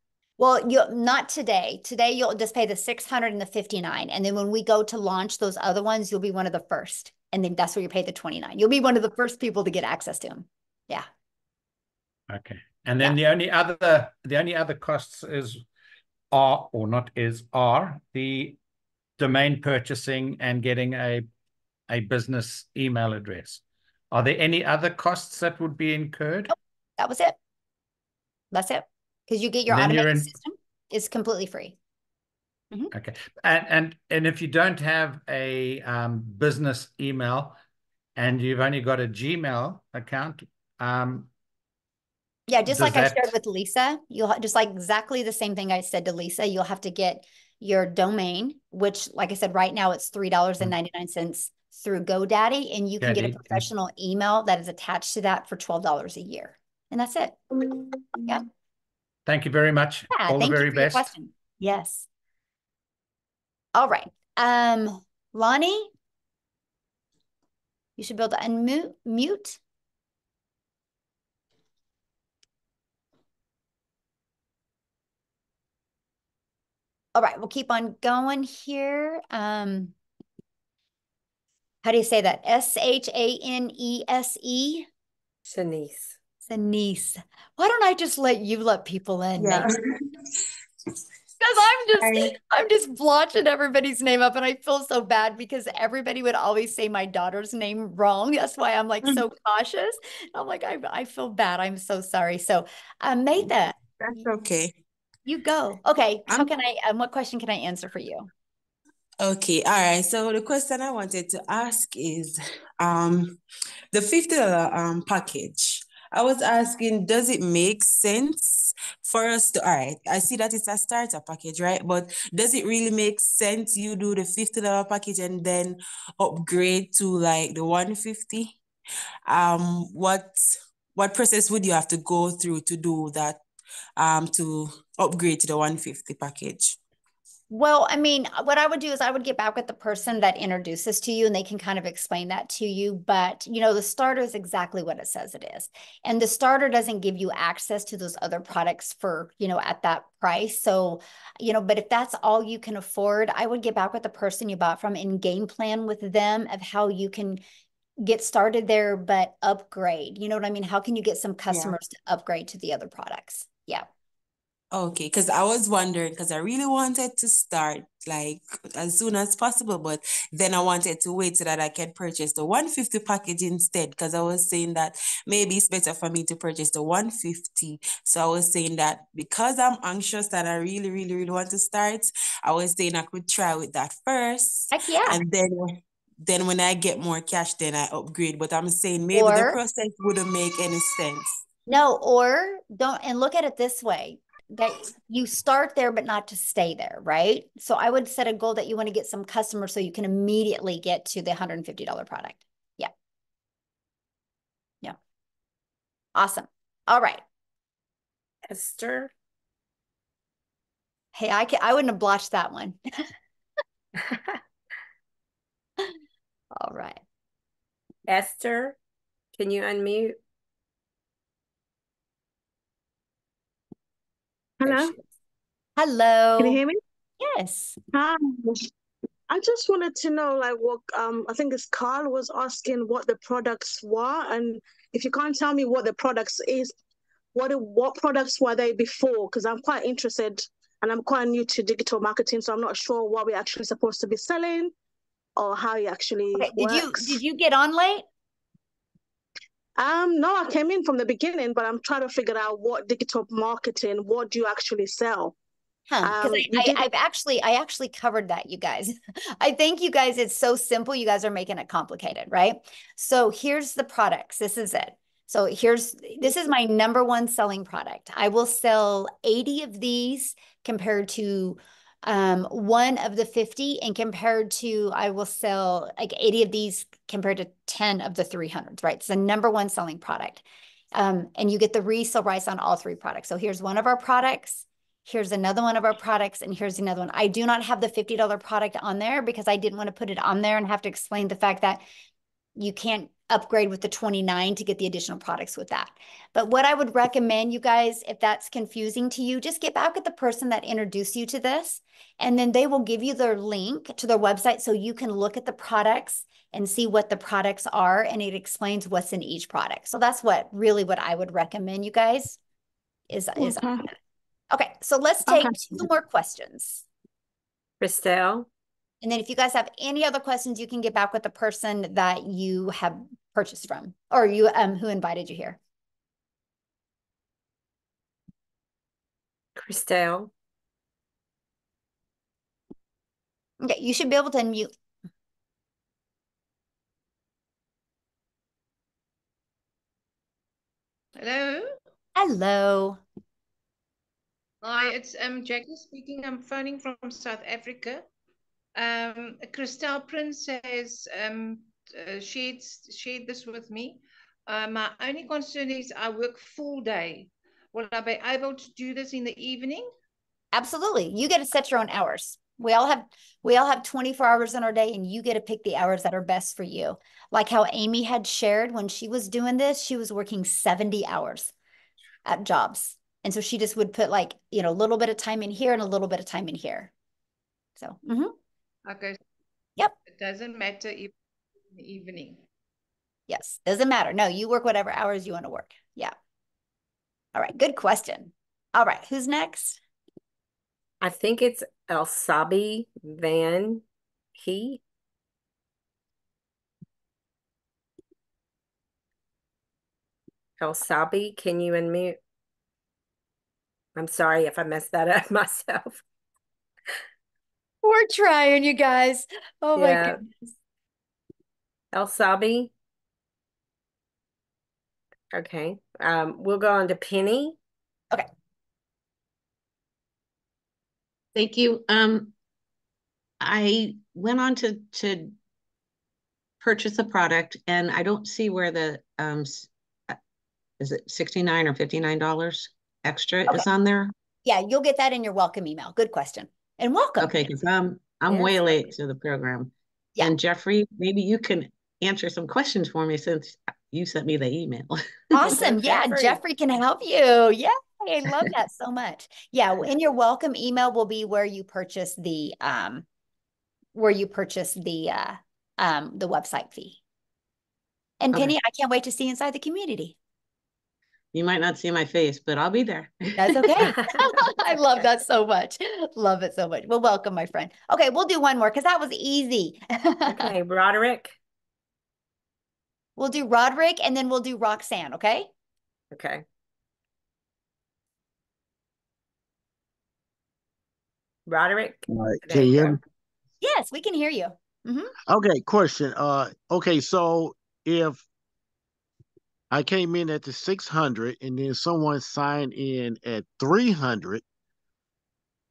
Well, you not today. Today you'll just pay the 600 and the 59. And then when we go to launch those other ones, you'll be one of the first. And then that's where you pay the 29. You'll be one of the first people to get access to them. Yeah. Okay. And then the only other the only other costs is are or not is are the domain purchasing and getting a a business email address. Are there any other costs that would be incurred? That was it. That's it. Because you get your automated in- system is completely free. Okay. And and and if you don't have a um, business email and you've only got a Gmail account, um, Yeah, just Does like I that- shared with Lisa, you'll just like exactly the same thing I said to Lisa, you'll have to get your domain, which like I said, right now it's three dollars and ninety-nine cents through GoDaddy, and you can get a mm. professional email that is attached to that for twelve dollars a year. And that's it. Yeah. thank you very much. Yeah, All the very best. question. Yes. All right. Um, Lonnie, you should be able to unmute, mute. All right, we'll keep on going here. Um, how do you say that? S H A N E S E? Shanice. Denise. Why don't I just let you let people in? Yeah. Because I'm just I'm just blotching everybody's name up and I feel so bad because everybody would always say my daughter's name wrong. That's why I'm like so cautious. I'm like, I I feel bad. I'm so sorry. So uh Maytha, That's okay. You go. Okay. How can I um, what question can I answer for you? Okay, all right. So the question I wanted to ask is um the $50 um package. I was asking, does it make sense for us to, all right, I see that it's a starter package, right? But does it really make sense you do the $50 package and then upgrade to like the 150? Um, what what process would you have to go through to do that um to upgrade to the 150 package? Well, I mean, what I would do is I would get back with the person that introduces to you and they can kind of explain that to you. But, you know, the starter is exactly what it says it is. And the starter doesn't give you access to those other products for, you know, at that price. So, you know, but if that's all you can afford, I would get back with the person you bought from and game plan with them of how you can get started there, but upgrade. You know what I mean? How can you get some customers to upgrade to the other products? Yeah. Okay, because I was wondering, because I really wanted to start like as soon as possible, but then I wanted to wait so that I can purchase the 150 package instead, because I was saying that maybe it's better for me to purchase the 150. So I was saying that because I'm anxious that I really, really, really want to start, I was saying I could try with that first. Heck yeah. And then then when I get more cash, then I upgrade. But I'm saying maybe the process wouldn't make any sense. No, or don't, and look at it this way. that you start there but not to stay there, right? So I would set a goal that you want to get some customers so you can immediately get to the $150 product. Yeah. Yeah. Awesome. All right. Esther. Hey, I can I wouldn't have blotched that one. All right. Esther, can you unmute? Hello. Hello. Can you hear me? Yes. Hi. I just wanted to know, like, what um, I think it's Carl was asking what the products were, and if you can't tell me what the products is, what what products were they before? Because I'm quite interested, and I'm quite new to digital marketing, so I'm not sure what we're actually supposed to be selling, or how it actually Okay, did you did you get on late? Um, no, I came in from the beginning, but I'm trying to figure out what digital marketing, what do you actually sell? Huh, Um, I, I've actually I actually covered that, you guys. I think you guys, it's so simple. You guys are making it complicated, right? So here's the products. This is it. So here's this is my number one selling product. I will sell 80 of these compared to um one of the 50 and compared to I will sell like 80 of these compared to 10 of the 300s, right? It's the number one selling product. Um, and you get the resale price on all three products. So here's one of our products. Here's another one of our products, and here's another one. I do not have the $50 product on there because I didn't want to put it on there and have to explain the fact that you can't upgrade with the 29 to get the additional products with that. But what I would recommend you guys, if that's confusing to you, just get back with the person that introduced you to this, and then they will give you their link to their website so you can look at the products and see what the products are, and it explains what's in each product. So that's what really what I would recommend you guys is is Okay. okay. So let's take Okay. two more questions. Christelle. And then if you guys have any other questions, you can get back with the person that you have purchased from or you um who invited you here. Christelle. Okay, you should be able to unmute. Hello. Hello. Hi, it's um Jackie speaking. I'm phoning from South Africa. Um, Christelle Prince has um uh, shared shared this with me. Uh, my only concern is I work full day. Will I be able to do this in the evening? Absolutely. You get to set your own hours. We all have we all have 24 hours in our day and you get to pick the hours that are best for you. Like how Amy had shared when she was doing this, she was working 70 hours at jobs. And so she just would put like, you know, a little bit of time in here and a little bit of time in here. So, mhm. Okay. Yep. It doesn't matter if in the evening. Yes, doesn't matter. No, you work whatever hours you want to work. Yeah. All right, good question. All right, who's next? I think it's Elsabi Van He. Elsabi, can you unmute? I'm sorry if I messed that up myself. We're trying, you guys. Oh my Yeah. goodness. Elsabi. Okay. Um, we'll go on to Penny. Okay. Thank you. Um, I went on to to purchase a product and I don't see where the um uh, is it 69 or 59 dollars extra is on there? Yeah, you'll get that in your welcome email. Good question. And welcome. Okay, because I'm I'm way late to the program. Yeah. And Jeffrey, maybe you can answer some questions for me since you sent me the email. Awesome. Yeah, Jeffrey. Jeffrey can help you. Yeah, I love that so much. Yeah, and your welcome email will be where you purchase the um where you purchase the uh um the website fee. And Okay. Penny, I can't wait to see inside the community. You might not see my face, but I'll be there. That's okay. I love that so much. Love it so much. Well, welcome, my friend. Okay, we'll do one more because that was easy. Okay, Roderick. We'll do Roderick and then we'll do Roxanne, okay? Okay. Roderick. All right, There can you you hear me? Yes, we can hear you. hmm Okay, question. Uh, okay, so if I came in at the 600 and then someone signed in at 300.